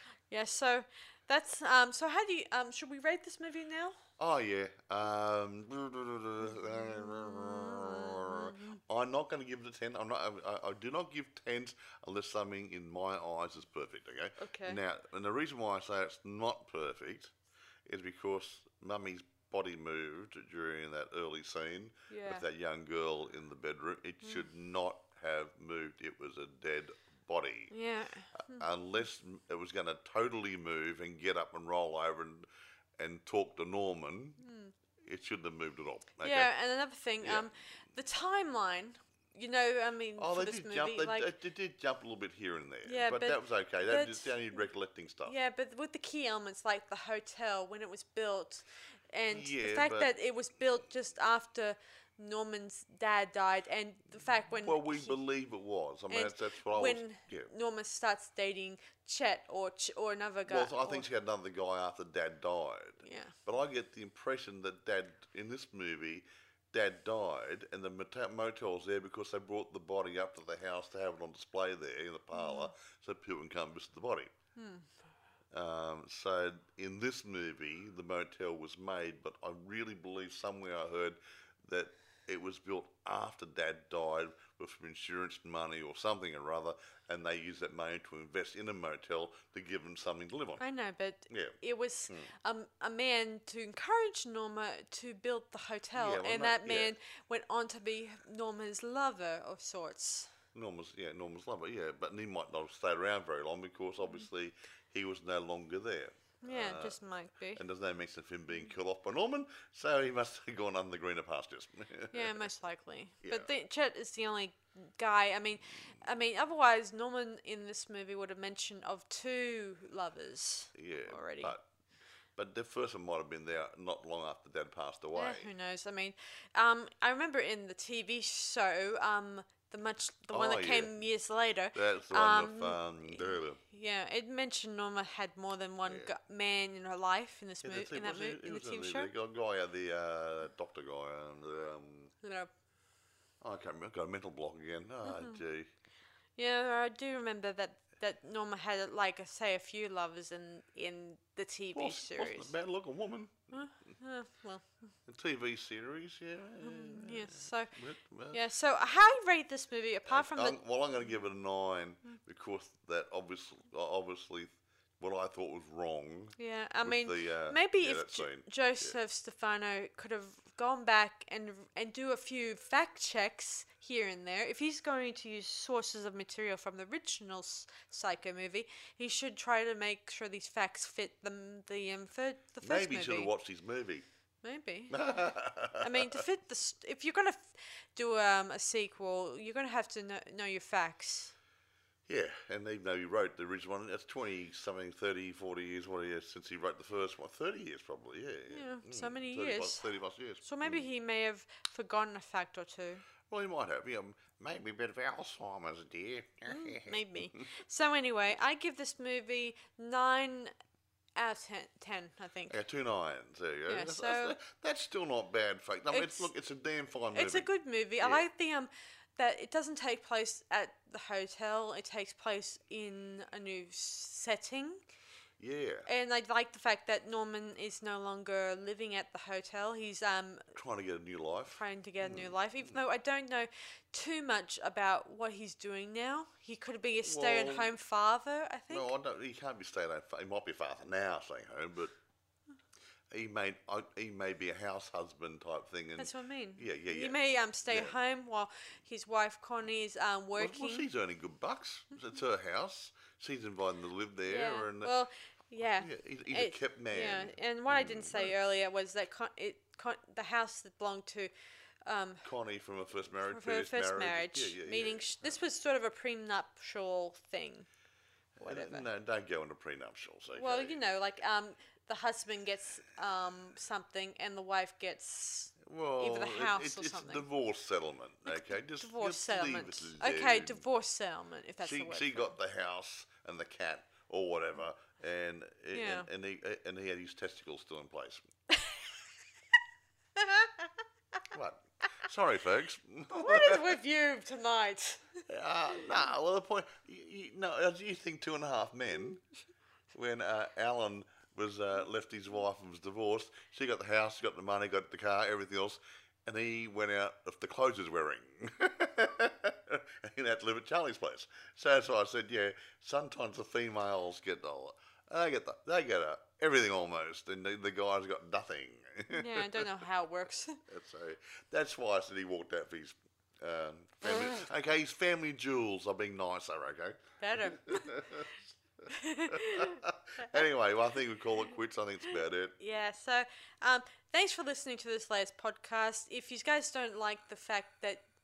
Yeah, so that's um. So how do you um? Should we rate this movie now? Oh yeah. Um, I'm not going to give it a ten. I'm not. I- I, I do not give tens unless something in my eyes is perfect. Okay. Okay. Now, and the reason why I say it's not perfect is because Mummy's body moved during that early scene Yeah. Mm. with that young girl in the bedroom. It should not have moved. It was a dead body Yeah. unless m- it was going to totally move and get up and roll over and and talk to Norman, it shouldn't have moved at all. Hmm. okay? Yeah, and another thing, Yeah. um, the timeline. You know, I mean, Oh, for they this did movie, jump. They, like they- they did jump a little bit here and there. Yeah, but, but- that was okay. That but- was the only recollecting stuff. Yeah, but with the key elements like the hotel when it was built, and the Yeah, fact but- that it was built just after Norman's dad died, and the fact when Well, we he- believe it was. I mean, and that's, that's what when I was. Yeah. Norman starts dating Chet or Ch- or another guy. Well, so I think or- she had another guy after Dad died. Yeah. But I get the impression that Dad in this movie, Dad died, and the mota- motel's there because they brought the body up to the house to have it on display there in the parlour, so people can come visit the body. Um, so in this movie, the motel was made, but I really believe somewhere I heard that it was built after Dad died with some insurance money or something or other, and they used that money to invest in a motel to give them something to live on. I know, but Yeah. it was Hmm. um, a man to encourage Norma to build the hotel, Yeah, well, and no- that yeah. man went on to be Norma's lover of sorts. Norma's, yeah, Norma's lover, yeah, but he might not have stayed around very long because Mm. obviously he was no longer there. Yeah, Uh, just might be. And there's no mention of him being killed off by Norman, so he must have gone under the greener pastures. Yeah, most likely. But uh, Yeah. the, Chet is the only guy. I mean, I mean, otherwise Norman in this movie would have mentioned of two lovers. yeah, already. But, but the first one might have been there not long after Dad passed away. Eh, who knows? I mean, um, I remember in the TV show, um, the much the one Oh, that yeah. came years later. That's the one um, with um, Derrida. yeah, it mentioned Norma had more than one Yeah. gu- man in her life in this Yeah, movie, that's it, in that wasn't movie, it? It in the was TV the- show. The guy, uh, the uh, doctor guy, and um, No. I can't remember. I've got a mental block again. Uh-huh. Oh, gee. Yeah, I do remember that that Norma had like I say a few lovers in in the TV Wasn't- series. Wasn't a bad looking woman. Uh, well, A TV series, yeah. yeah. So Well, well, Yeah, so how you rate this movie apart from the Hmm. I'm- well, I'm going to give it a nine because that obviously, obviously, what I thought was wrong. yeah, I with mean the, uh, maybe yeah, that if Jo- scene, yeah. Joseph Stefano could have gone back and and do a few fact checks here and there. If he's going to use sources of material from the original s- Psycho movie, he should try to make sure these facts fit the m- the um, fir- the first Maybe you should movie. have watched his movie. maybe. I mean, to fit the st- if you're gonna f- do um, a sequel, you're gonna have to know, know your facts. Yeah, and even though he wrote the original one, that's 20 something, 30, 40 years, what it is, since he wrote the first one. 30 years, probably, yeah. Yeah, so many 30 plus- years. 30 plus years. So maybe he may have forgotten a fact or two. Well, he might have. Yeah, Maybe a bit of Alzheimer's, dear. Hmm. Mm, Maybe. so anyway, I give this movie nine out of ten. 10 I think. Yeah, two nines. There you go. Yeah, that's, so- that's, that's still not bad. Fact. I mean, It's- it's, look, it's a damn fine movie. It's a good movie. I like the um that it doesn't take place at the hotel. It takes place in a new setting. yeah. And I like the fact that Norman is no longer living at the hotel. He's um Trying to get a new life. trying to get a new life. Even though I don't know too much about what he's doing now. He could be a stay-at-home father, I think. Well, I don't, he can't be staying at home. He might be a father now, staying home, but he may I- he may be a house husband type thing. And That's what I mean. Yeah, yeah, yeah. He may um stay Yeah. home while his wife Connie is um Well, working. Mm-hmm. well, she's earning good bucks. It's her house. She's inviting them to live there, yeah. and uh, well, yeah. yeah, he's, he's a It- kept man. Mm, Yeah, and what I didn't say earlier was that con- it con- the house that belonged to um, Connie from her first marriage. her previous first marriage, marriage, meaning sh- this Uh-huh. was sort of a prenuptial thing. And, uh, Whatever. No, don't go into prenuptials. Okay? Well, you know, like um, the husband gets um something and the wife gets well, either the it- house it's, or it's something. divorce settlement. Okay, just divorce just leave settlement. it Okay, alone. divorce settlement. If that's she the word. she for it. got the house and the cat or whatever, and and, Yeah. and he and he had his testicles still in place. what? Sorry, folks. what is with you tonight? Uh, no, well, the point. You, you, no, as you think Two and a Half Men, when uh, Alan was uh, left his wife and was divorced, she got the house, she got the money, got the car, everything else, and he went out of the clothes he was wearing. and had to live at Charlie's place. So that's why I said, yeah, sometimes the females get the, they get the, they get uh everything almost, and the, the guy's got nothing. Yeah, I don't know how it works. So that's why I said he walked out for his um, family. Mm. okay, his family jewels are being nicer. Okay. Better. Anyway, well, I think we call it quits. I think it's about it. Yeah, so um, thanks for listening to this latest podcast. If you guys don't like the fact that,